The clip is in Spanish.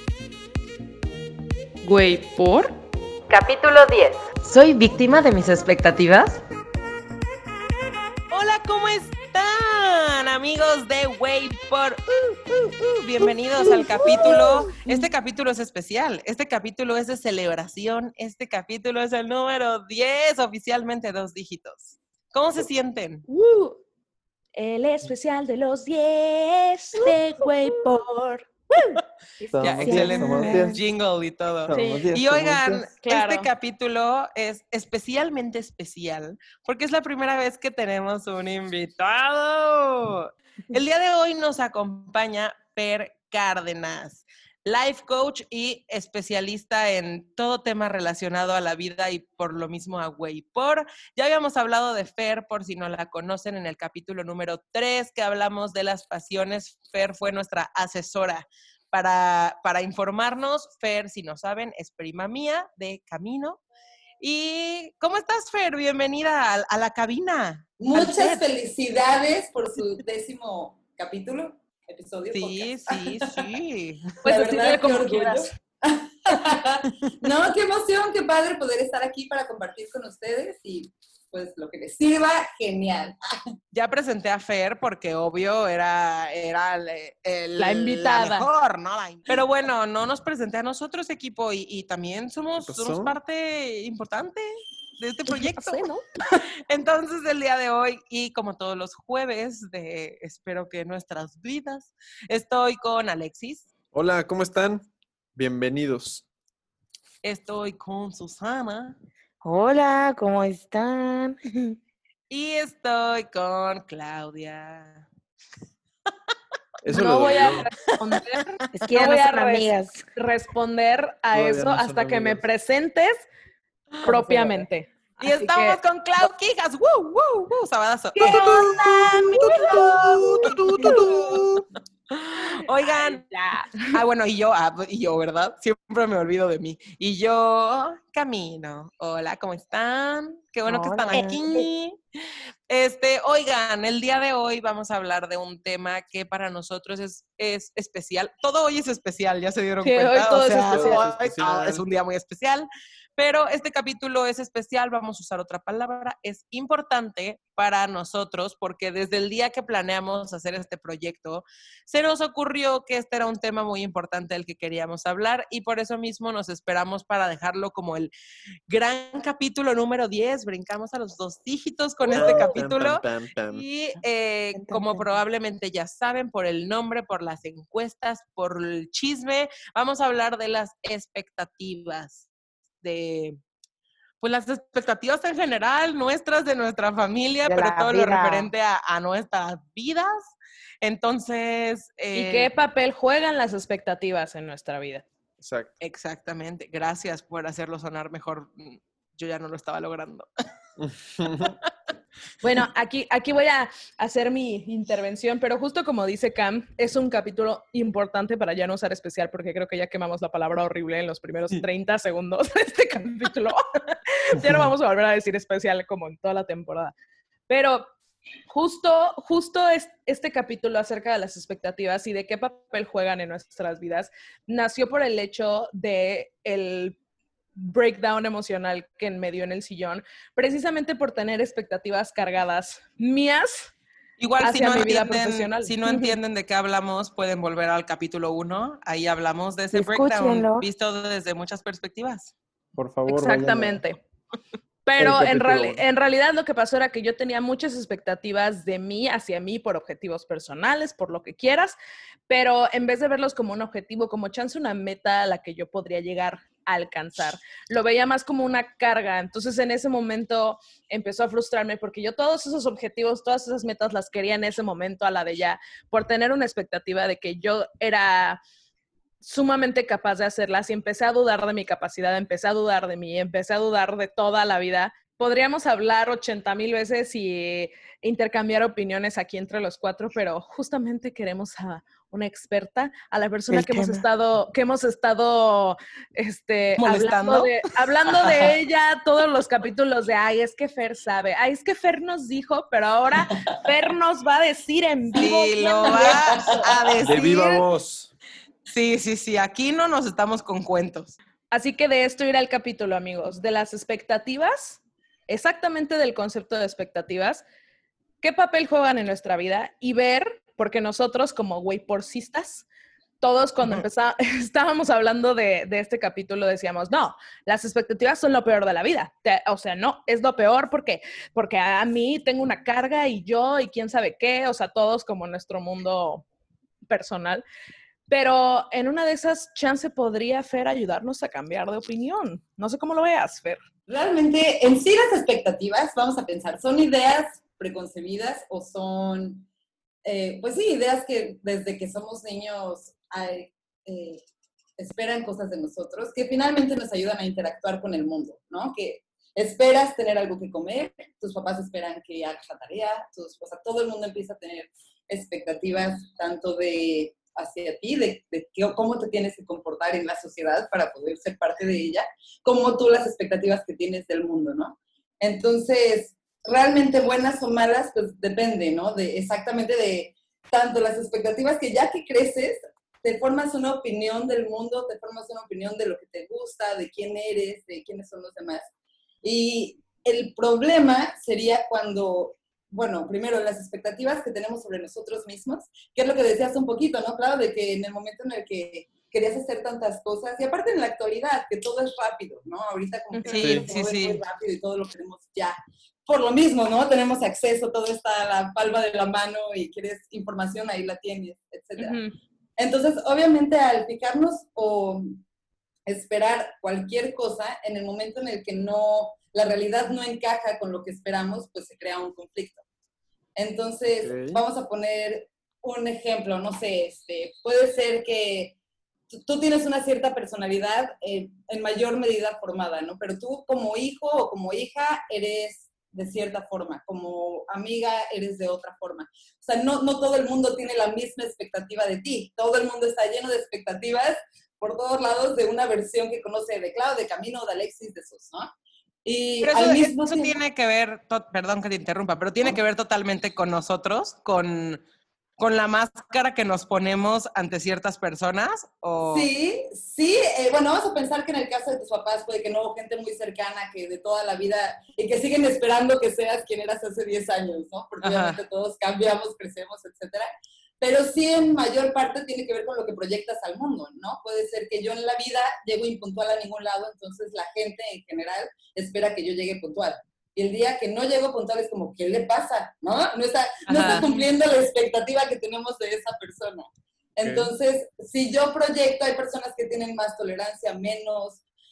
Güey, ¿por? Capítulo 10. ¿Soy víctima de mis expectativas? Hola, ¿cómo están, amigos de Way por? Uh, uh, uh. Bienvenidos al capítulo. Este capítulo es especial. Este capítulo es de celebración. Este capítulo es el número 10, oficialmente dos dígitos. ¿Cómo se sienten? Uh, el especial de los 10 de por. Ya, excelente jingle y todo. Y oigan, este capítulo es especialmente especial porque es la primera vez que tenemos un invitado. El día de hoy nos acompaña Per Cárdenas, life coach y especialista en todo tema relacionado a la vida y por lo mismo a Por. Ya habíamos hablado de Fer, por si no la conocen, en el capítulo número 3 que hablamos de las pasiones. Fer fue nuestra asesora para, para informarnos. Fer, si no saben, es prima mía de Camino. ¿Y cómo estás, Fer? Bienvenida a, a la cabina. Muchas felicidades por su décimo capítulo, episodio. Sí, sí, sí. Pues decirle como quieras. no, qué emoción, qué padre poder estar aquí para compartir con ustedes y pues lo que les sirva, genial. Ya presenté a Fer porque obvio era, era el, la invitada. mejor, ¿no? Pero bueno, no nos presenté a nosotros, equipo, y, también somos, somos parte importante de este proyecto. ¿no? Entonces, el día de hoy, y como todos los jueves de Espero que nuestras vidas, estoy con Alexis. Hola, ¿cómo están? Bienvenidos. Estoy con Susana. Hola, ¿cómo están? Y estoy con Claudia. Eso no voy a responder, Es que no voy a amigas. responder a Todavía eso hasta que me presentes propiamente. Y Así estamos que- con Clau Quijas. ¡Woo, woo, woo! Sabadazo. ¿Qué onda, Oigan, ah, bueno, y yo, ah, y yo, ¿verdad? Siempre me olvido de mí. Y yo, Camino. Hola, ¿cómo están? Qué bueno que están Hola. aquí. Este, oigan, el día de hoy vamos a hablar de un tema que para nosotros es, es especial. Todo hoy es especial, ya se dieron Sí, hoy cuenta. todo o es sea, especial. hoy, Es especial. ah, es un día muy especial. Pero este capítulo es especial, vamos a usar otra palabra, es importante para nosotros porque desde el día que planeamos hacer este proyecto, se nos ocurrió que este era un tema muy importante del que queríamos hablar y por eso mismo nos esperamos para dejarlo como el gran capítulo número 10. Brincamos a los dos dígitos con este capítulo. pam, pam, pam. Y eh, como probablemente ya saben, por el nombre, por las encuestas, por el chisme, vamos a hablar de las expectativas, de pues las expectativas en general, nuestras, de nuestra familia, De pero todo lo referente a, a nuestras vidas. Entonces, ¿Y eh, qué papel juegan las expectativas en nuestra vida? Exacto. exactamente, gracias por hacerlo sonar mejor. Mm, Yo ya no lo estaba logrando. Bueno, aquí, aquí voy a hacer mi intervención, pero justo como dice Cam, es un capítulo importante para ya no usar especial, porque creo que ya quemamos la palabra horrible en los primeros 30 segundos de este capítulo. ya no vamos a volver a decir especial como en toda la temporada. Pero justo, justo es, este capítulo acerca de las expectativas y de qué papel juegan en nuestras vidas nació por el hecho de el breakdown emocional que me dio en el sillón, precisamente por tener expectativas cargadas mías. Igual si no, mi vida entienden, profesional. si no entienden de qué hablamos, pueden volver al capítulo 1. Ahí hablamos de ese Escúchenlo. breakdown visto desde muchas perspectivas. Por favor. vayan Exactamente. Pero en, en realidad lo que pasó era que yo tenía muchas expectativas de mí hacia mí por objetivos personales, por lo que quieras, pero en vez de verlos como un objetivo, como chance una meta a la que yo podría llegar a alcanzar, lo veía más como una carga. Entonces en ese momento empezó a frustrarme porque yo todos esos objetivos, todas esas metas las quería en ese momento a la de ya, por tener una expectativa de que yo era sumamente capaz de hacerlas y empecé a dudar de mi capacidad, empecé a dudar de mí, empecé a dudar de toda la vida podríamos hablar 80 mil veces y intercambiar opiniones aquí entre los cuatro, pero justamente queremos a una experta, a la persona que hemos estado, que hemos estado este, hablando de, hablando de ella todos los capítulos de ay, es que Fer sabe, ay, es que Fer nos dijo, pero ahora Fer nos va a decir en vivo. Sí, lo va a decir. De viva voz. Sí, sí, sí, aquí no nos estamos con cuentos. Así que de esto irá el capítulo, amigos, de las expectativas exactamente del concepto de expectativas, qué papel juegan en nuestra vida y ver, porque nosotros como wayporcistas, todos cuando estábamos hablando de, este capítulo decíamos, no, las expectativas son lo peor de la vida. o sea, no, es lo peor porque, porque a mí tengo una carga y yo y quién sabe qué, o sea, todos como nuestro mundo personal. Pero en una de esas, chance podría Fer ayudarnos a cambiar de opinión. No sé cómo lo veas, Fer. Realmente, en sí las expectativas, vamos a pensar, ¿son ideas preconcebidas o son, eh, pues sí, ideas que desde que somos niños eh, esperan cosas de nosotros, que finalmente nos ayudan a interactuar con el mundo, ¿no? Que esperas tener algo que comer, tus papás esperan que hagas la tarea, o sea, todo el mundo empieza a tener expectativas tanto de hacia ti, de, cómo te tienes que comportar en la sociedad para poder ser parte de ella, como tú las expectativas que tienes del mundo, ¿no? Entonces, realmente buenas o malas, pues depende, ¿no? De exactamente de tanto las expectativas que ya que creces, te formas una opinión del mundo, te formas una opinión de lo que te gusta, de quién eres, de quiénes son los demás. Y el problema sería cuando bueno, primero, las expectativas que tenemos sobre nosotros mismos, que es lo que decías un poquito, ¿no? Claro, de que en el momento en el que querías hacer tantas cosas, y aparte en la actualidad, que todo es rápido, ¿no? Ahorita como que sí, todo es muy rápido y todo lo queremos ya. Por lo mismo, ¿no? Tenemos acceso, todo está a la palma de la mano y quieres información, ahí la tienes, etc. Entonces, obviamente, al fijarnos o esperar cualquier cosa, en el momento en el que no la realidad no encaja con lo que esperamos, pues se crea un conflicto. Entonces, vamos a poner un ejemplo, no sé, este, puede ser que tú tienes una cierta personalidad eh, en mayor medida formada, ¿no? Pero tú como hijo o como hija eres de cierta forma, como amiga eres de otra forma. O sea, no, no todo el mundo tiene la misma expectativa de ti, todo el mundo está lleno de expectativas por todos lados de una versión que conoce de Clau, de Camino, de Alexis, de Sus, ¿no? Y pero eso, mismo tiene que ver, perdón que te interrumpa, pero tiene que ver totalmente con nosotros, con, con la máscara que nos ponemos ante ciertas personas. ¿o? Sí, sí. Eh, bueno, vamos a pensar que en el caso de tus papás puede que no, gente muy cercana, que de toda la vida, y que siguen esperando que seas quien eras hace 10 años, ¿no? Porque obviamente todos cambiamos, crecemos, etcétera pero sí en mayor parte tiene que ver con lo que proyectas al mundo, ¿no? Puede ser que yo en la vida llego impuntual a ningún lado, entonces la gente en general espera que yo llegue puntual. Y el día que no llego puntual es como, ¿qué le pasa? ¿No? No está, no está cumpliendo la expectativa que tenemos de esa persona. Entonces, si yo proyecto, hay personas que tienen más tolerancia, menos.